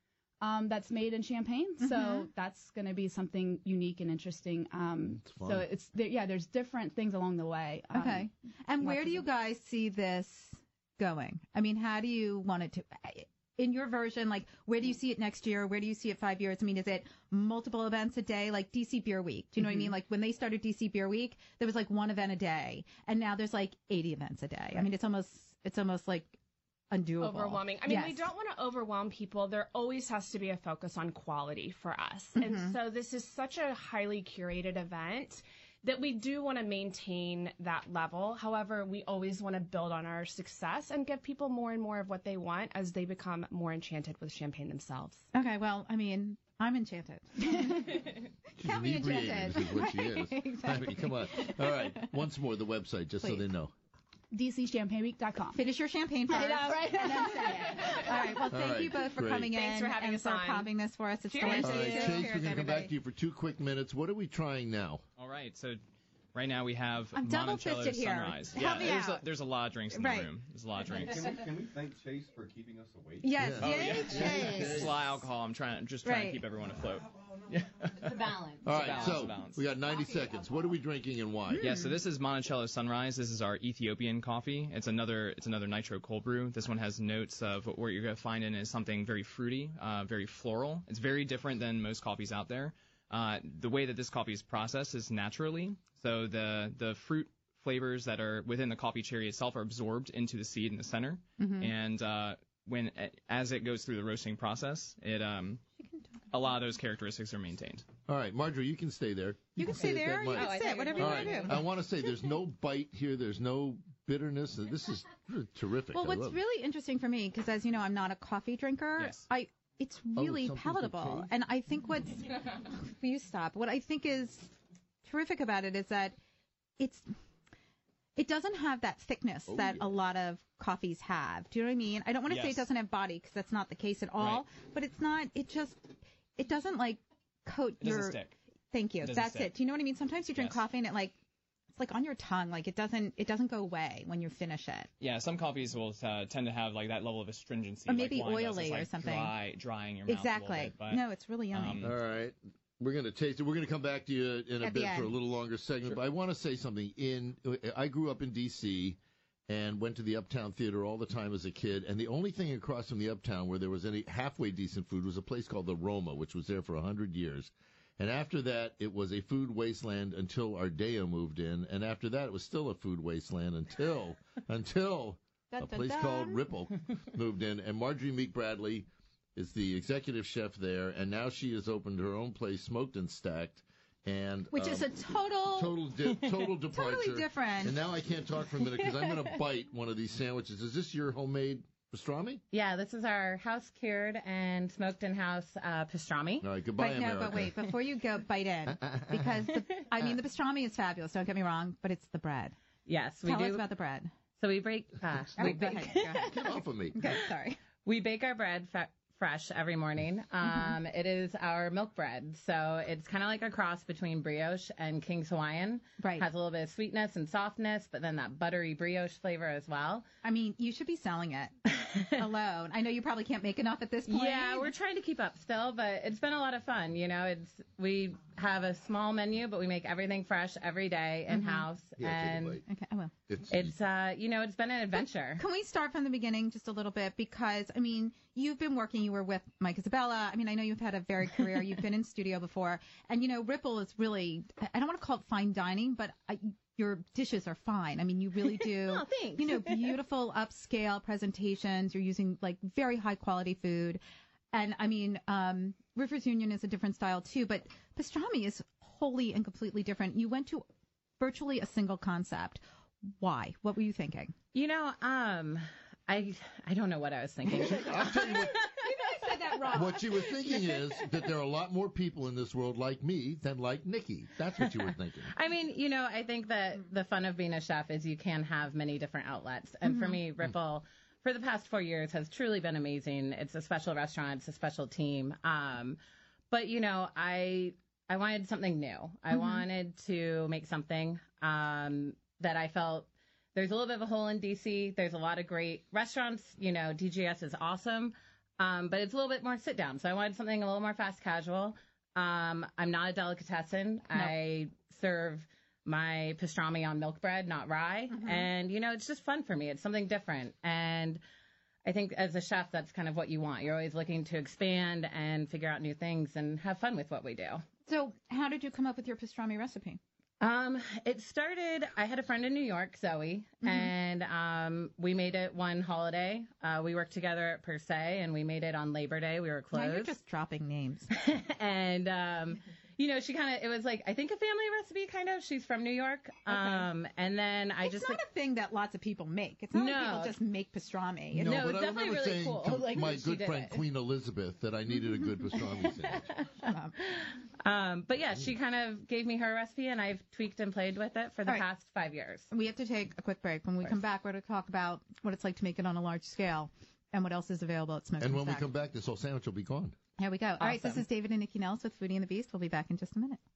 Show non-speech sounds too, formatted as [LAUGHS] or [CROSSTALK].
um, that's made in Champagne. So Mhm. that's going to be something unique and interesting. Um, fun. so it's there, yeah, there's different things along the way. Um, Okay. and where lots do of you guys see this going? I mean, how do you want it to? In your version, like where do you see it next year? Where do you see it five years? I mean, is it multiple events a day, like DC Beer Week? Do you know what I mean? Mhm. Like when they started DC Beer Week, there was like one event a day, and now there's like 80 events a day. I mean, it's almost it's almost like undoable. Overwhelming. I mean, we Yes. don't want to overwhelm people. There always has to be a focus on quality for us. Mhm. And so this is such a highly curated event that we do want to maintain that level. However, we always want to build on our success and give people more and more of what they want as they become more enchanted with champagne themselves. Okay, well, I mean, I'm [LAUGHS] enchanted. She's [LAUGHS] Count me inebriated enchanted. is what she [LAUGHS] is. Right, exactly. I mean, come on. All right. Once more, the website, just so Please. they know. DCChampagneWeek.com. Finish your champagne first. [LAUGHS] I know, right? And then say [LAUGHS] it. All right. Well, All thank right, you both for great. coming in Thanks for having and us for on. popping this for us. It's All right, delicious. Chase, we're going to come everybody. back to you for two quick minutes. What are we trying now? All right, so right now we have I'm Monticello double-fisted here. Sunrise. Help yeah, me there's out. A, there's a lot of drinks in Right. the room. There's a lot of drinks. Can we, can we thank Chase for keeping us awake? [LAUGHS] Yes, Yeah. yay, This is a lot of alcohol. I'm trying, I'm just trying Right. to keep everyone afloat. The balance. All It's a right. balance, So a balance. we got 90 seconds. What are we drinking and why? Yeah, so this is Monticello Sunrise. This is our Ethiopian coffee. It's another it's another nitro cold brew. This one has notes of what you're gonna find in is something very fruity, uh, very floral. It's very different than most coffees out there. Uh, the way that this coffee is processed is naturally, so the the fruit flavors that are within the coffee cherry itself are absorbed into the seed in the center, Mhm. and uh, when as it goes through the roasting process, it um a lot of those characteristics are maintained. All right, Marjorie, you can stay there. You can stay at that there, you mic. can Oh, I sit, thought you whatever were you All wanna right, do. I want to say there's no bite here. There's no bitterness. [LAUGHS] This is terrific. Well, I love what's it. really interesting for me, because as you know, I'm not a coffee drinker. Yes. I it's Oh, really something for palatable, tea? and I think what's [LAUGHS] will you stop. What I think is terrific about it is that it's it doesn't have that thickness Oh, that yeah. a lot of coffees have. Do you know what I mean? I don't want to say Yes. it doesn't have body because that's not the case at all. But it's not. It just it doesn't like coat It doesn't your. stick. Thank you. It doesn't That's stick. it. Do you know what I mean? Sometimes you drink Yes. coffee and it like it's like on your tongue. Like it doesn't it doesn't go away when you finish it. Yeah, some coffees will uh, tend to have like that level of astringency, Or like maybe wine does. It's, oily or like, something. dry, drying your mouth. a little Exactly. bit, but- no, it's really um, yummy. All right. We're going to taste it. We're going to come back to you in a At the bit for a end. little longer segment, but I want to say something. In I grew up in D.C. and went to the Uptown Theater all the time as a kid, and the only thing across from the Uptown where there was any halfway decent food was a place called the Roma, which was there for a hundred years. And after that, it was a food wasteland until Ardea moved in, and after that, it was still a food wasteland until [LAUGHS] until a place called Ripple moved in, and Marjorie Meek Bradley is the executive chef there, and now she has opened her own place, Smoked and Stacked, and Which is um, a total [LAUGHS] total di- total departure, Totally different. And now I can't talk for a minute because I'm going [LAUGHS] to bite one of these sandwiches. Is this your homemade pastrami? Yeah, this is our house cured and smoked in house uh, pastrami. All right, goodbye, but no, America. but wait, before you go bite in, because the, I mean the pastrami is fabulous. Don't get me wrong, but it's the bread. [LAUGHS] Yes, we Tell do. us about the bread. so we break. Uh, Oh, we go bake- ahead, go ahead. [LAUGHS] Get off of me. Okay, sorry. We bake our bread fa- fresh every morning. Um, Mm-hmm. it is our milk bread, so it's kind of like a cross between brioche and King's Hawaiian. Right. Has a little bit of sweetness and softness, but then that buttery brioche flavor as well. I mean, you should be selling it alone. I know you probably can't make enough at this point. Yeah, we're trying to keep up still, but it's been a lot of fun. You know, it's we have a small menu, but we make everything fresh every day in house, Yeah, and take a Mm-hmm. okay, I will. it's, uh, you know, it's been an adventure. Can we start from the beginning just a little bit? Because, I mean, you've been working, you were with Mike Isabella. I mean, I know you've had a varied career. You've been [LAUGHS] in studio before. And, you know, Ripple is really, I don't want to call it fine dining, but I, your dishes are fine. I mean, you really do. [LAUGHS] Oh, thanks. You know, beautiful upscale presentations. You're using like very high quality food. And I mean, um, Rivers Union is a different style too, but pastrami is wholly and completely different. You went to virtually a single concept. Why? What were you thinking? You know, um, I I don't know what I was [LAUGHS] thinking. I said that Uh, wrong. What you were thinking is that there are a lot more people in this world like me than like Nikki. That's what you were thinking. I mean, you know, I think that the fun of being a chef is you can have many different outlets. And for Mhm. me, Ripple, for the past four years, has truly been amazing. It's a special restaurant, it's a special team. Um, but you know, I I wanted something new. I Mhm. wanted to make something um, that I felt there's a little bit of a hole in DC. There's a lot of great restaurants. You know, DGS is awesome, um, but it's a little bit more sit down. So I wanted something a little more fast casual. Um, I'm not a delicatessen. I serve my pastrami on milk bread, not rye. Mhm. And, you know, it's just fun for me. It's something different. And I think as a chef, that's kind of what you want. You're always looking to expand and figure out new things and have fun with what we do. So, how did you come up with your pastrami recipe? Um, it started. I had a friend in New York, Zoe, Mhm. and um, we made it one holiday. Uh, we worked together at Per Se, and we made it on Labor Day. We were closed. Now you're just dropping names. [LAUGHS] and um, you know, she kind of it was like I think a family recipe, kind of. She's from New York. Um, and then I It's just not like, a thing that lots of people make. It's not like No. people just make pastrami. [LAUGHS] No, but it's I definitely remember really saying cool. [LAUGHS] to Like, my when she good did friend it. Queen Elizabeth that I needed a good [LAUGHS] pastrami sandwich. um, but yeah, she kind of gave me her recipe, and I've tweaked and played with it for the All right. past five years. We have to take a quick break. When we come back, we're going to talk about what it's like to make it on a large scale and what else is available at Smoke And when we Stack. come back, this whole sandwich will be gone. Here we go. All right, this Awesome. is David and Nikki Nels with Foodie and the Beast. We'll be back in just a minute.